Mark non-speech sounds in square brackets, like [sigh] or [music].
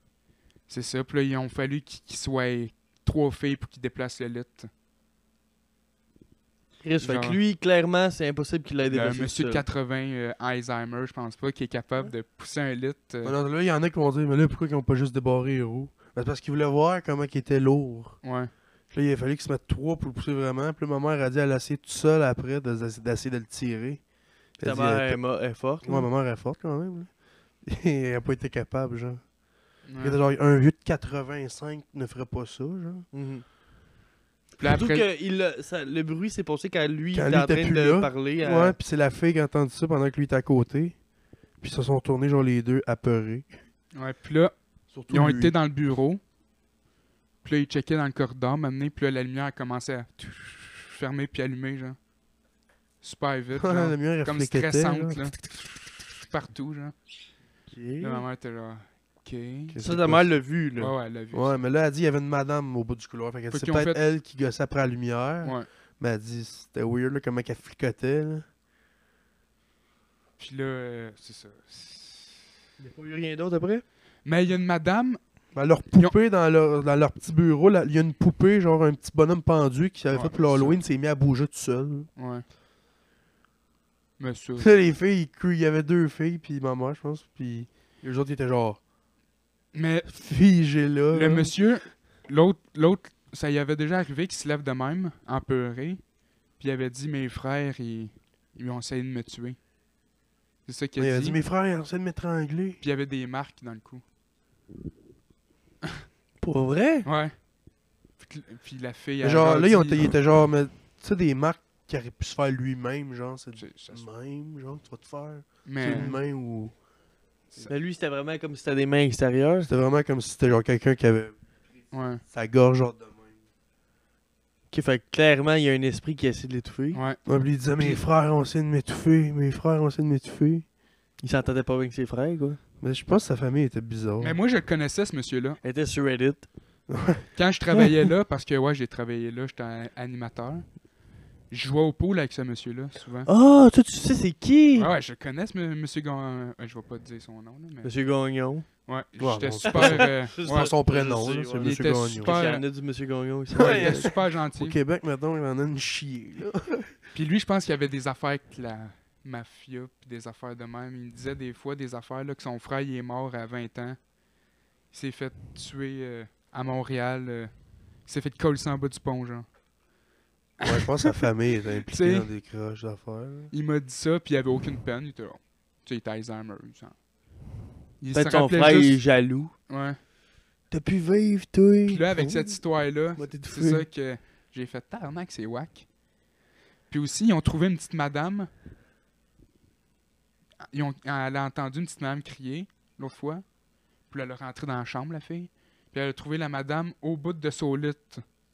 c'est ça. Puis là, ils ont fallu qu'il qu'il soit trois filles pour qu'ils déplacent le lit. Chris, fait que Genre. lui, clairement, c'est impossible qu'il l'ait Le dépassé. monsieur de tout seul. 80, euh, Alzheimer, je pense pas, qui est capable de pousser un lit. euh, Mais non, là, il y en a qui vont dire, mais là, pourquoi ils ont pas juste débarré les roues Ben, c'est parce qu'ils voulaient voir comment ils était lourd. ouais. Puis Là, il a fallu qu'ils se mettent trois pour le pousser vraiment. Puis là, ma mère a dit, elle a essayé toute seule après de- de- d'essayer de le tirer. Elle Ta a dit, mère euh, est, mo- est forte. là. Ouais, ma mère est forte quand même. là. [laughs] Et elle a pas été capable, genre. Ouais. Il était genre, un vieux de 85 ne ferait pas ça, genre. Mhm. Puis là, Surtout après- que il, a- ça- le bruit s'est passé quand lui Quand était lui en était train plus de là. parler. à- Ouais, puis c'est la fille qui a entendu ça pendant que lui était à côté. Puis ils se sont tournés, genre, les deux apeurés. ouais, puis là, Surtout Ils ont lui. été dans le bureau. Puis là, ils checkaient dans le corridor, m'amener. Puis là, la lumière a commencé à fermer puis allumer, genre. Super [laughs] vite, Ah, genre. la lumière, elle Comme fliquettait, stressante, là. là. Partout, genre. Là, ma mère était là, OK. Ok, Ça, c'est ta quoi mère l'a vu, Ouais, là. ouais, elle l'a vu. Ouais, mais là, elle dit il y avait une madame au bout du couloir. Fait qu'elle Fait dit, c'est qu'ils ont peut-être fait- elle qui gossait après la lumière. Ouais. Mais elle dit c'était weird, là, comment qu'elle flicotait. Là. Puis là, euh, c'est ça. Il n'y a pas eu rien d'autre après? Mais il y a une madame. Ben, leur poupée, dans, leur, dans leur petit bureau, là, il y a une poupée, genre un petit bonhomme pendu qui avait Ouais, fait pour l'Halloween, s'est mis à bouger tout seul. Ouais. Mais [laughs] ça. Puis là, les filles, ils crient- il y avait deux filles, puis maman, je pense, puis les autres, ils étaient genre Mais figés là. Le là. monsieur, l'autre, l'autre, ça y avait déjà arrivé qu'il se lève de même, empeuré, puis il avait dit mes frères, ils, ils ont essayé de me tuer. C'est ça qu'il Ouais, il a avait dit. dit mes frères, ils essaient de m'étrangler. Puis il y avait des marques dans le cou. Pour vrai? Ouais. Puis, que- puis la fille. Mais elle Genre, leur là, ils ont- dit- euh, ils étaient genre, mais tu sais, des marques qui auraient pu se faire lui-même, genre, c'est du C'est- ça se- même, genre, tu vas te faire. C'est Mais une main ou. Ça- Mais lui, c'était vraiment comme si c'était des mains extérieures. C'était vraiment comme si c'était genre quelqu'un qui avait ouais, sa gorge genre de même. Ok, fait que clairement, il y a un esprit qui essaie de l'étouffer. ouais. Ouais, puis il disait mes frères ont essayé de m'étouffer, mes frères ont essayé de m'étouffer. Il s'entendait pas bien avec ses frères, quoi. Mais je pense que sa famille était bizarre. Mais moi, je le connaissais ce monsieur-là. Elle était sur Reddit. Quand je travaillais là, parce que ouais, j'ai travaillé là, j'étais un animateur. Je jouais au pool avec ce monsieur-là, souvent. Ah, toi, tu sais, c'est qui Ouais, ouais, je connais ce m- monsieur Gagnon. euh, je vais pas te dire son nom, là, mais. Monsieur Gagnon. Ouais, Ouais, j'étais bon, super. euh, C'est ouais, Pas son prénom, je là, sais, c'est ouais. Il Monsieur était Gagnon. super- Qu'est-ce qu'il y en a du Monsieur Gagnon ici ouais, il était super gentil. Au Québec, maintenant, il en a une chier. là. Puis lui, je pense qu'il y avait des affaires avec la mafia, puis des affaires de même. Il me disait des fois des affaires là, que son frère il est mort à 20 ans. Il s'est fait tuer euh, à Montréal. euh, il s'est fait coller en bas du pont, genre. Ouais, je pense que sa famille est impliquée [laughs] T'sais. dans des croches d'affaires. là. Il m'a dit ça, puis il avait aucune peine. Il était là. Tu sais, il était Alzheimer. il s'en- Il Peut-être se ton rappelait frère il est juste- jaloux. Ouais. T'as pu vivre, toi. Puis là, Hein? avec cette histoire-là, Moi, t'es tout c'est fait. ça que j'ai fait tarnac, c'est whack. Puis aussi, ils ont trouvé une petite madame. Ils ont, elle a entendu une petite madame crier l'autre fois. Puis elle est rentrée dans la chambre, la fille. Puis elle a trouvé la madame au bout de son lit,